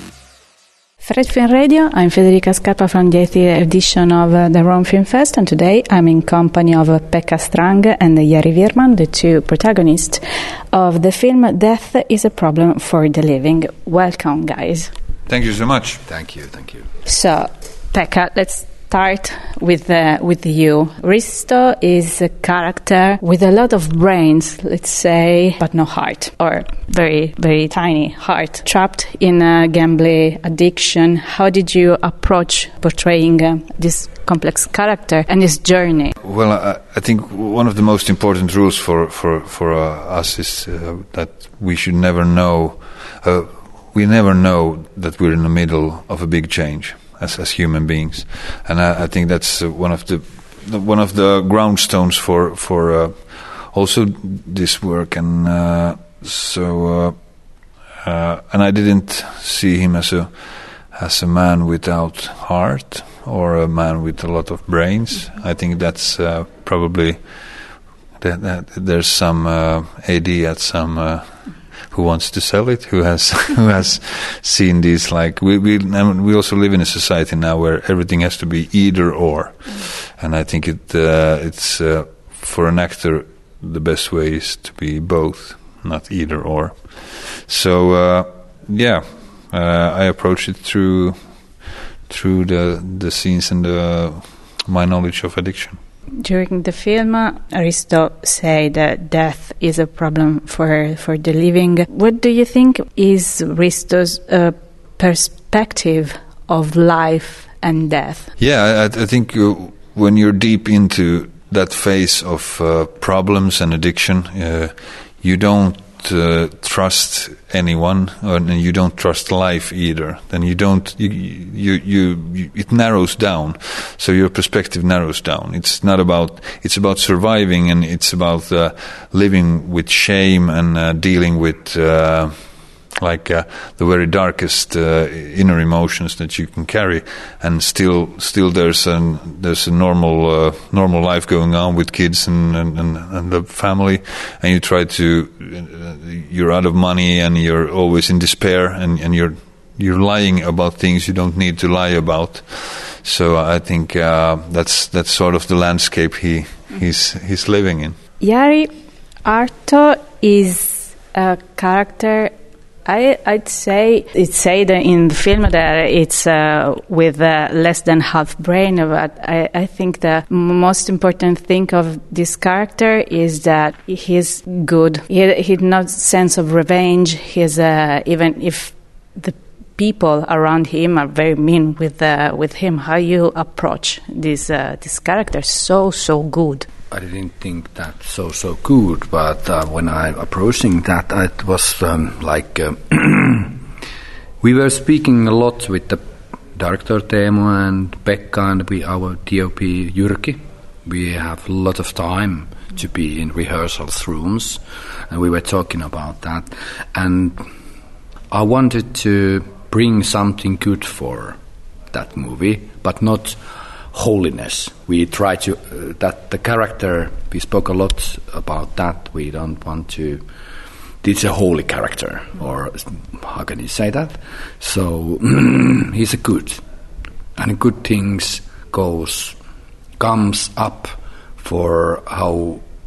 Fred Film Radio, I'm Federica Scarpa from the 80th edition of uh, the Rome Film Fest, and today I'm in company of uh, Pekka Strang and Jari Virman, the two protagonists of the film Death is a Problem for the Living. Welcome, guys. Thank you so much. Thank you, thank you. So, Pekka, let's start with uh, with you. Risto is a character with a lot of brains, let's say, but no heart, or very very tiny heart, trapped in a gambling addiction. How did you approach portraying uh, this complex character and his journey? Well, I, I think one of the most important rules for for for uh, us is uh, that we should never know. Uh, we never know that we're in the middle of a big change as, as human beings, and I, I think that's uh, one of the, one of the ground stones for for uh, also this work, and uh, so uh, uh, and I didn't see him as a as a man without heart or a man with a lot of brains. I think that's uh, probably that, that there's some AD at some who wants to sell it, who has who has seen these like we we and we also live in a society now where everything has to be either or, and I think it uh, it's uh, for an actor the best way is to be both, not either or. So uh, yeah, uh, I approach it through through the the scenes and the, my knowledge of addiction. During the film, Aristo said that death is a problem for, for the living. What do you think is Aristo's uh, perspective of life and death? Yeah, I, I think uh, when you're deep into that phase of uh, problems and addiction, uh, you don't uh, trust anyone, and you don't trust life either. Then you don't. You, you, you, you, It narrows down, so your perspective narrows down. It's not about. It's about surviving, and it's about uh, living with shame and uh, dealing with uh, like uh, the very darkest uh, inner emotions that you can carry, and still, still there's a there's a normal uh, normal life going on with kids and, and, and, the family, and you try to uh, you're out of money and you're always in despair and, and you're you're lying about things you don't need to lie about. So I think uh, that's that's sort of the landscape he he's he's living in. Jari Arto is a character I, would say it's said in the film that it's uh, with uh, less than half brain, but I, I, think the most important thing of this character is that he's good. He, he no sense of revenge. He's uh, even if the people around him are very mean with uh, with him. How you approach this uh, this character? So so good. I didn't think that so so good, but uh, when I approaching that, it was um, like uh, we were speaking a lot with the director Teemu and Pekka and we our DOP Jyrki. We have a lot of time to be in rehearsals rooms, and we were talking about that. And I wanted to bring something good for that movie, but not holiness. We try to uh, that the character. We spoke a lot about that. We don't want to. It's a holy character, or how can you say that? So he's a good, and good things goes comes up for how